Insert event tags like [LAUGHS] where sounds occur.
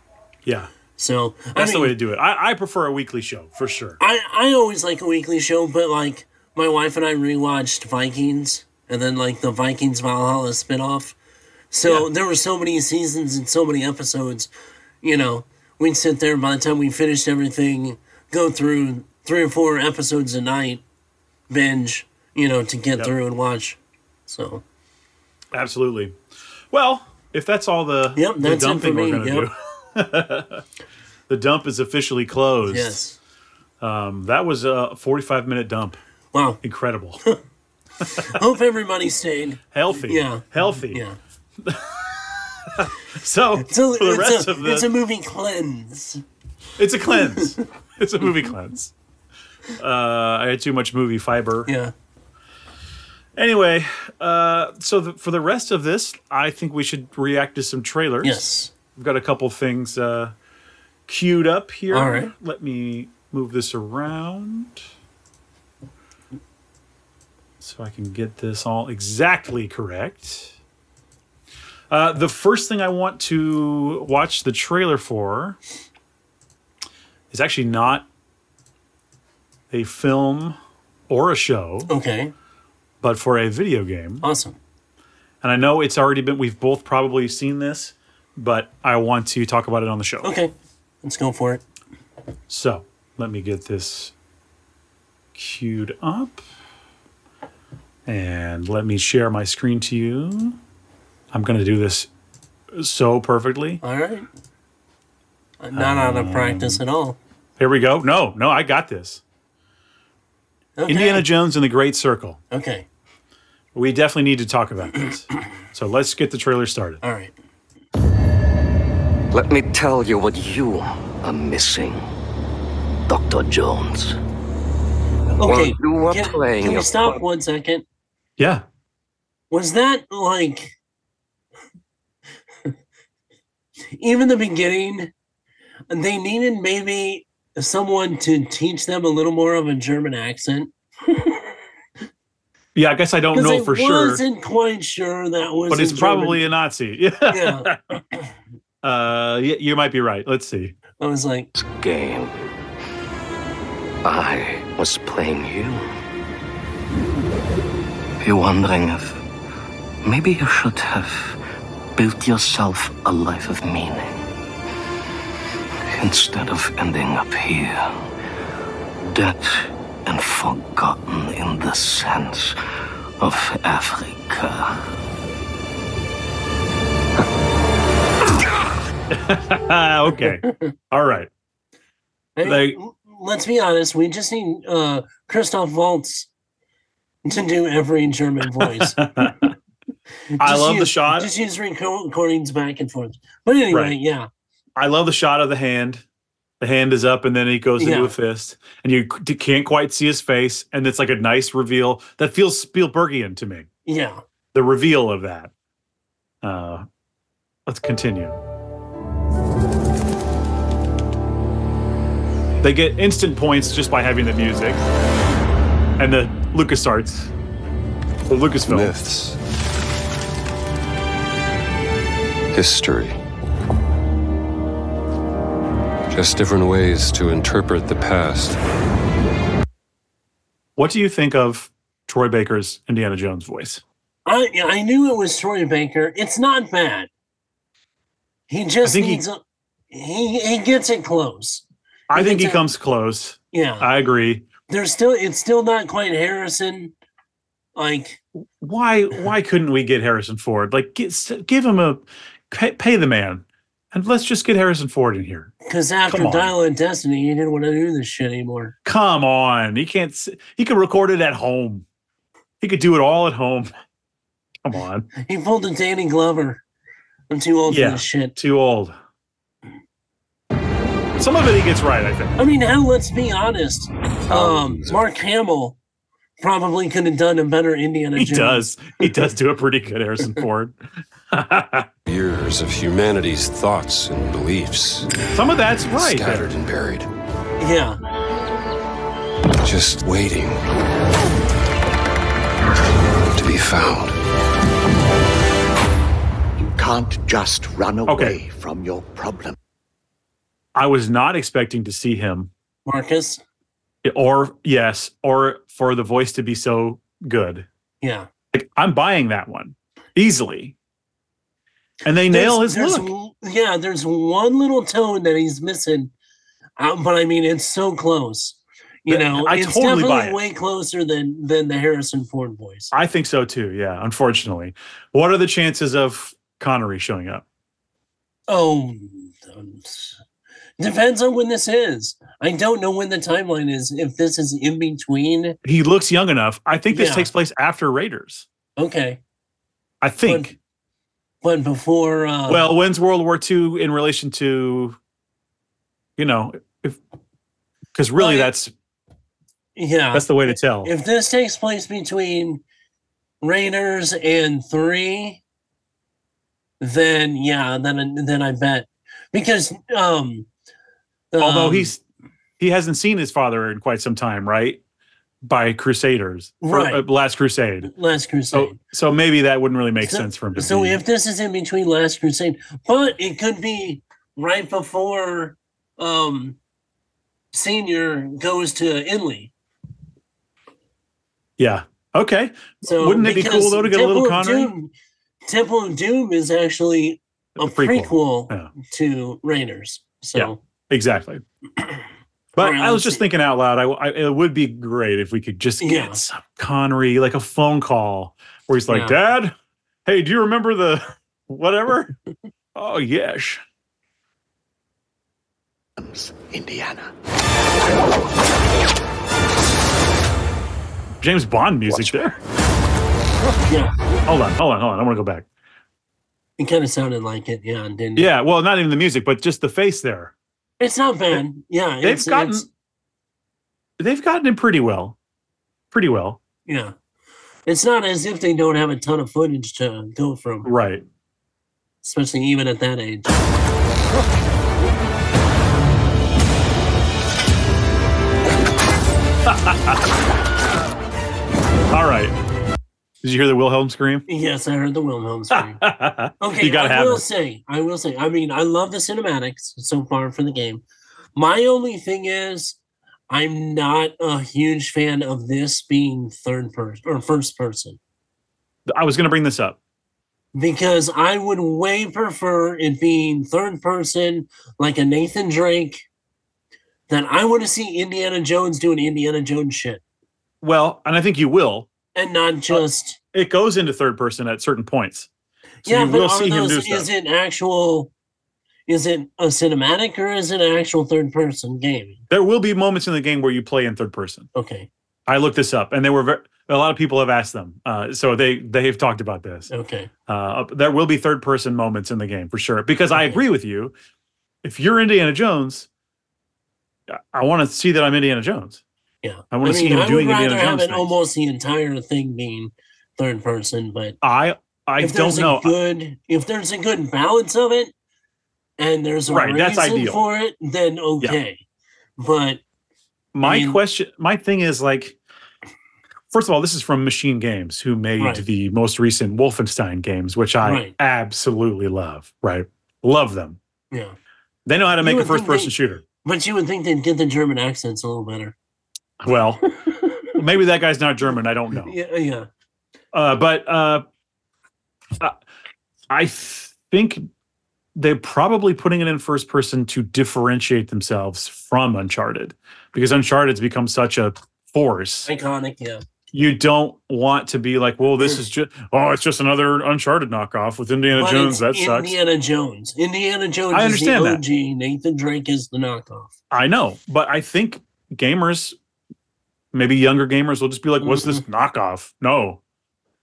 yeah. So I That's mean, the way to do it. I, I prefer a weekly show for sure. I I always like a weekly show, but like my wife and I rewatched Vikings and then like the Vikings Valhalla spinoff. So there were so many seasons and so many episodes. You know, we'd sit there by the time we finished everything, go through three or four episodes a night, binge. You know, to get through and watch. So. Absolutely. Well, if that's all the, Yep, the that's it dumping for we're me, going to yep. do, [LAUGHS] the dump is officially closed. Yes. [LAUGHS] That was a 45 minute dump. Wow. [LAUGHS] Incredible. Hope everybody stayed. Healthy. Yeah. Healthy. Yeah. So, So for the it's, rest a, of the, it's a movie cleanse. It's a cleanse. [LAUGHS] it's a movie cleanse. Uh, I had too much movie fiber. Yeah. Anyway, uh, so the, for the rest of this, I think we should react to some trailers. Yes. We've got a couple things uh, queued up here. All right. Let me move this around so I can get this all exactly correct. Uh, the first thing I want to watch the trailer for is actually not a film or a show, Okay. but for a video game Awesome. and I know it's already been we've both probably seen this, but I want to talk about it on the show. Okay. Let's go for it. So let me get this queued up. And let me share my screen to you. I'm gonna do this so perfectly. All right. I'm Uh, not out of practice at all. Here we go. No, no, I got this. Okay. Indiana Jones and the Great Circle. Okay. We definitely need to talk about [CLEARS THROAT] this. so let's get the trailer started. All right. Let me tell you what you are missing, Dr. Jones. Okay. you were can, playing can we your stop part. one second? Yeah. Was that like [LAUGHS] even the beginning? They needed maybe someone to teach them a little more of a German accent. Yeah, I guess I don't Because know for I sure. wasn't quite sure that was. But in it's probably German. a Nazi. [LAUGHS] Yeah. yeah. Uh, y- you might be right. Let's see. [LAUGHS] I was like, This game. I was playing you. You're wondering if maybe you should have built yourself a life of meaning instead of ending up here, dead and forgotten in the sense of Africa. Ah, okay. All right. I- Like- l- let's be honest, we just need uh, Christoph Waltz to do [LAUGHS] every German voice. I Just love the use- shot. Just use reco- recordings back and forth. But anyway, Right. yeah, I love the shot of the hand. The hand is up, and then he goes into Yeah. a fist, and you c- can't quite see his face, and it's like a nice reveal that feels Spielbergian to me. yeah. The reveal of that. Uh, let's continue. They get instant points just by having the music and the LucasArts, the Lucasfilm. Myths. History. Just different ways to interpret the past. What do you think of Troy Baker's Indiana Jones voice? I I knew it was Troy Baker. It's not bad. He just think he- needs a, he he gets it close. I think he think so. comes close. Yeah, I agree. there's still it's still not quite Harrison. Like Why? Why couldn't we get Harrison Ford? Like, get, s- give him a pay, pay the man, and let's just get Harrison Ford in here. because after Come on. Dial of Destiny, he didn't want to do this shit anymore. Come on, he can't. s- He could record it at home. He could do it all at home. [LAUGHS] Come on, He pulled a Danny Glover. I'm too old Yeah. for this shit. too old. Some of it he gets right, I think. I mean, hell, let's be honest. Um, Mark Hamill probably could have done a better Indiana He Jones. does. He does do a pretty good Harrison Ford. [LAUGHS] Years of humanity's thoughts and beliefs Some of that's right. there. scattered and buried, Yeah. just waiting to be found. You can't just run away Okay. from your problem. I was not expecting to see him, Marcus. or yes, or for the voice to be so good. Yeah. Like I'm buying that one easily. And they nail his There's- there's look. l- Yeah, there's one little tone that he's missing, uh, but I mean it's so close. You Th- know, I it's totally buy definitely it. way closer than than the Harrison Ford voice. I think so too. Yeah, unfortunately. What are the chances of Connery showing up? Oh, um, depends on when this is. I don't know when the timeline is. If this is in between, He looks young enough. I think this Yeah. takes place after Raiders. okay, I think. but before. Uh, well, when's World War II in relation to, you know, if because really Well, yeah. that's yeah, that's the way to tell. if this takes place between Raiders and three, then yeah, then then I bet because um, Although um, he's he hasn't seen his father in quite some time, right? By Crusaders, or, Right. uh, Last Crusade. Last Crusade. So so maybe that wouldn't really make So- sense for him Oh, to so be. if this is in between Last Crusade, but it could be right before um, Senior goes to Inley. yeah. Okay. So Wouldn't it be cool, because though, to get a little Temple of Connery? Doom- Temple of Doom is actually a, A prequel, prequel. Yeah. to Raiders. So. Yeah. [CLEARS THROAT] Exactly. But Alright, I was let's just see. thinking out loud. I, I- it would be great if we could just get Yeah. some Connery, like a phone call where he's like, Yeah. "Dad, hey, do you remember the [LAUGHS] whatever?" oh yes. Indiana. James Bond music there. [LAUGHS] Yeah, Hold on, hold on, hold on. I want to go back. it kind of sounded like it. Yeah, and didn't it? Yeah, well, not even the music, but just the face there. It's not bad. Yeah, They've it's, gotten it's- they've gotten it pretty well. Pretty well. yeah, it's not as if they don't have a ton of footage to go from, Right. especially even at that age. All right. Did you hear the Wilhelm scream? Yes, I heard [LAUGHS] the Wilhelm [LAUGHS] scream. Okay, you gotta I have will it. say, I will say. I mean, I love the cinematics so far for the game. My only thing is, I'm not a huge fan of this being third person or first person. I was gonna bring this up. because I would way prefer it being third person, like a Nathan Drake. Then I want to see Indiana Jones doing Indiana Jones shit Well, and I think you will. and not Oh, just It goes into third person at certain points. So yeah. you but will are see him those, do is stuff. it actual? Is it a cinematic or is it an actual third person game? There will be moments in the game where you play in third person. Okay, I looked this up, and they were ver- a lot of people have asked them, uh, so they they have talked about this. okay, Uh, there will be third person moments in the game for sure. Because I Okay. agree with you. If you're Indiana Jones, I- I want to see that I'm Indiana Jones. yeah. I wanna see him doing would Indiana rather have Jones it things. almost the entire thing being third person, but I I if don't there's know. A good, if there's a good balance of it, and there's a Right, reason that's ideal. for it, then okay. But my mean- question, my thing is like, first of all, this is from Machine Games, who made Right. the most recent Wolfenstein games, which I Right. absolutely love. Right, love them. yeah, They know how to You make a would think first person they- shooter. but you would think they'd get the German accents a little better. Well, [LAUGHS] maybe that guy's not German. I don't know. Yeah, yeah, Uh, but uh, uh, I think they're probably putting it in first person to differentiate themselves from Uncharted because Uncharted's become such a force. iconic. Yeah, You don't want to be like, well, this is just, oh, it's just another Uncharted knockoff with Indiana But Jones. it's That sucks. Indiana Jones. Indiana Jones. I is understand the that. OG. Nathan Drake is the knockoff. I know, but I think gamers, maybe younger gamers, will just be like, what's this knockoff? No.